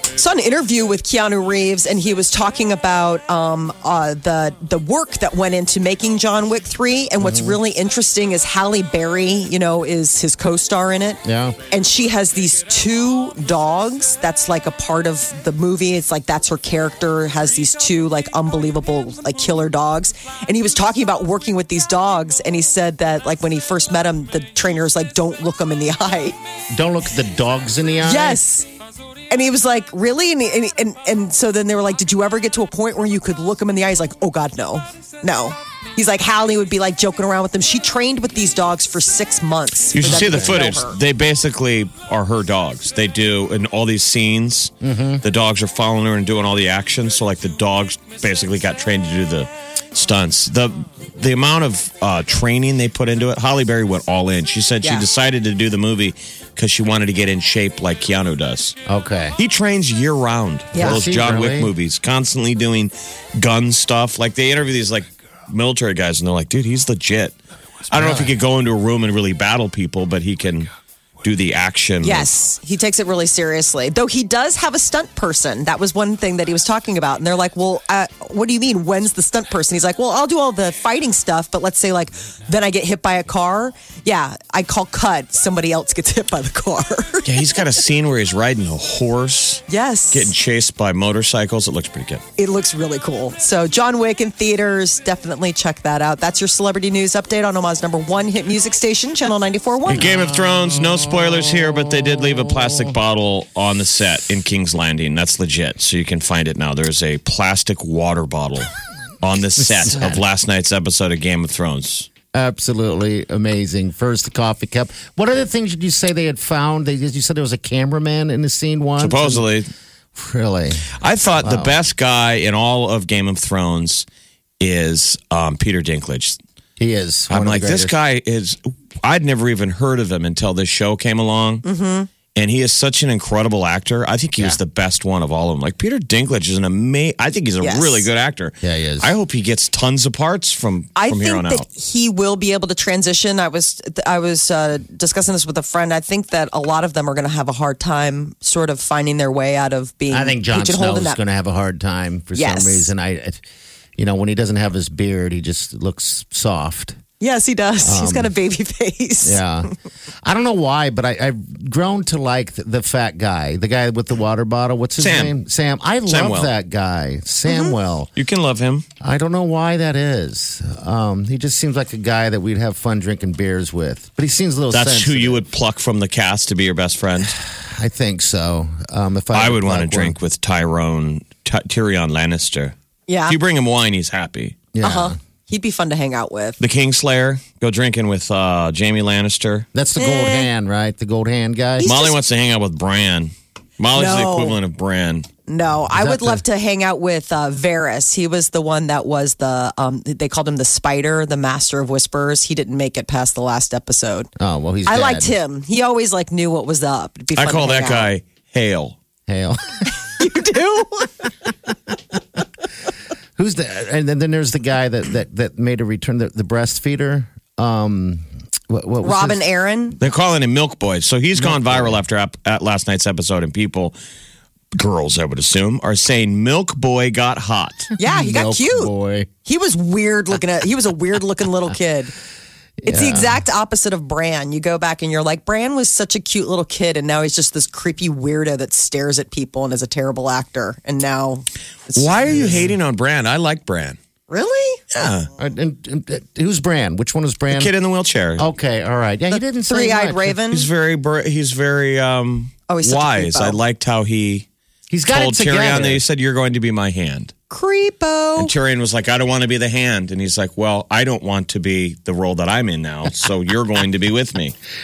saw an interview with Keanu Reeves, and he was talking about um, uh, the the work that went into making John Wick three. And what's really interesting is Halle Berry, you know, is his co-star in it. Yeah. and she has these two dogs. That's like a part of the movie. It's like that's her character has these two like unbelievable like killer dogs. And he was talking about working with these dogs, and he said that like when he first met him, the trainer was like, "Don't look him in the eye." Don't look at the dogs in the eye. Yes. And he was like, really? And, and, and, and so then they were like, did you ever get to a point where you could look him in the eye? He's like, oh God, no, no. He's like, Hallie would be like joking around with them. She trained with these dogs for six months. You for should them see to the get to know footage. her. They basically are her dogs. They do in all these scenes. The dogs are following her and doing all the action. So like the dogs basically got trained to do the stunts. The the amount of uh, training they put into it. Holly Berry went all in. She said she Yeah. decided to do the movie because she wanted to get in shape like Keanu does. Okay. He trains year round Yeah. for those Does he John really? Wick movies, constantly doing gun stuff. Like they interview these like military guys, and they're like, "Dude, he's legit." I don't know if he could go into a room and really battle people, but he can do the action. Yes, he takes it really seriously. Though he does have a stunt person. That was one thing that he was talking about. And they're like, well, uh, what do you mean? When's the stunt person? He's like, well, I'll do all the fighting stuff, but let's say, like, then I get hit by a car. Yeah, I call cut. Somebody else gets hit by the car. Yeah, he's got a scene where he's riding a horse, yes. getting chased by motorcycles. It looks pretty good. it looks really cool. So, John Wick in theaters, definitely check that out. That's your celebrity news update on Omaha's number one hit music station, Channel 94.1. Game of Thrones, no spoilers here, but they did leave a plastic bottle on the set in King's Landing. That's legit. So you can find it now. There's a plastic water bottle on the set of last night's episode of Game of Thrones. Absolutely amazing. First, the coffee cup. What other things did you say they had found? They, you said there was a cameraman in the scene once. Supposedly, Really? I thought the best guy in all of Game of Thrones is um, Peter Dinklage. He is. one I'm of the like, this greatest. guy is, I'd never even heard of him until this show came along. Mm-hmm. And he is such an incredible actor. I think he was the best one of all of them. Like, Peter Dinklage is an amazing, I think he's a Yes. really good actor. Yeah, he is. I hope he gets tons of parts from, I from here think on that out. he will be able to transition. I was I was uh, discussing this with a friend. I think that a lot of them are going to have a hard time sort of finding their way out of being. I think Jon Snow pigeonholed in is that. going to have a hard time for Yes. some reason. I, I- you know, when he doesn't have his beard, he just looks soft. Yes, he does. He's got a baby face. Um, Yeah, I don't know why, but I, I've grown to like the, the fat guy, the guy with the water bottle. What's his Sam. name? Sam. I Samwell. Mm-hmm. love that guy, Samwell. You can love him. I don't know why that is. Um, he just seems like a guy that we'd have fun drinking beers with, but he seems a little. That's who sensitive. you would pluck from the cast to be your best friend. I think so. Um, if I, I would want to like drink one. with Tyrone, Ty- Tyrion Lannister. Yeah. If you bring him wine, he's happy. Yeah. Uh-huh. He'd be fun to hang out with. The Kingslayer, go drinking with uh, Jamie Lannister. That's the gold hand, right? The gold hand guy. Molly just- wants to hang out with Bran. Molly's the No. equivalent of Bran. No, I would the- love to hang out with uh, Varys. He was the one that was the um, they called him the Spider, the Master of Whispers. He didn't make it past the last episode. Oh well, he's. I dead. liked him. He always like knew what was up. It'd be I fun to call that hang out. guy Hale. Hale. You do. Who's the and then, then there's the guy that that that made a return the, the breastfeeder. Um, what, what was Robin his- Aaron. They're calling him Milk Boy. So he's gone viral after ap- at last night's episode, and people, girls, I would assume, are saying Milk Boy got hot. Yeah, he got Milk cute. Boy. He was weird looking at he was a weird looking little kid. It's the exact opposite of Bran. You go back and you're like, Bran was such a cute little kid, and now he's just this creepy weirdo that stares at people and is a terrible actor. And now, Why are you hating on Bran? I like Bran. really? Yeah. And, and, and who's Bran? Which one is Bran? Kid in the wheelchair. Okay, all right. Yeah, he didn't say Three-eyed much. Raven. He's very bra- he's very um Oh, he's such a wise. creepo. I liked how he He's got told it together. Tyrion that he said you're going to be my hand. And Creepo. Tyrion was like, I don't want to be the hand. And he's like, Well, I don't want to be the role that I'm in now, so you're going to be with me.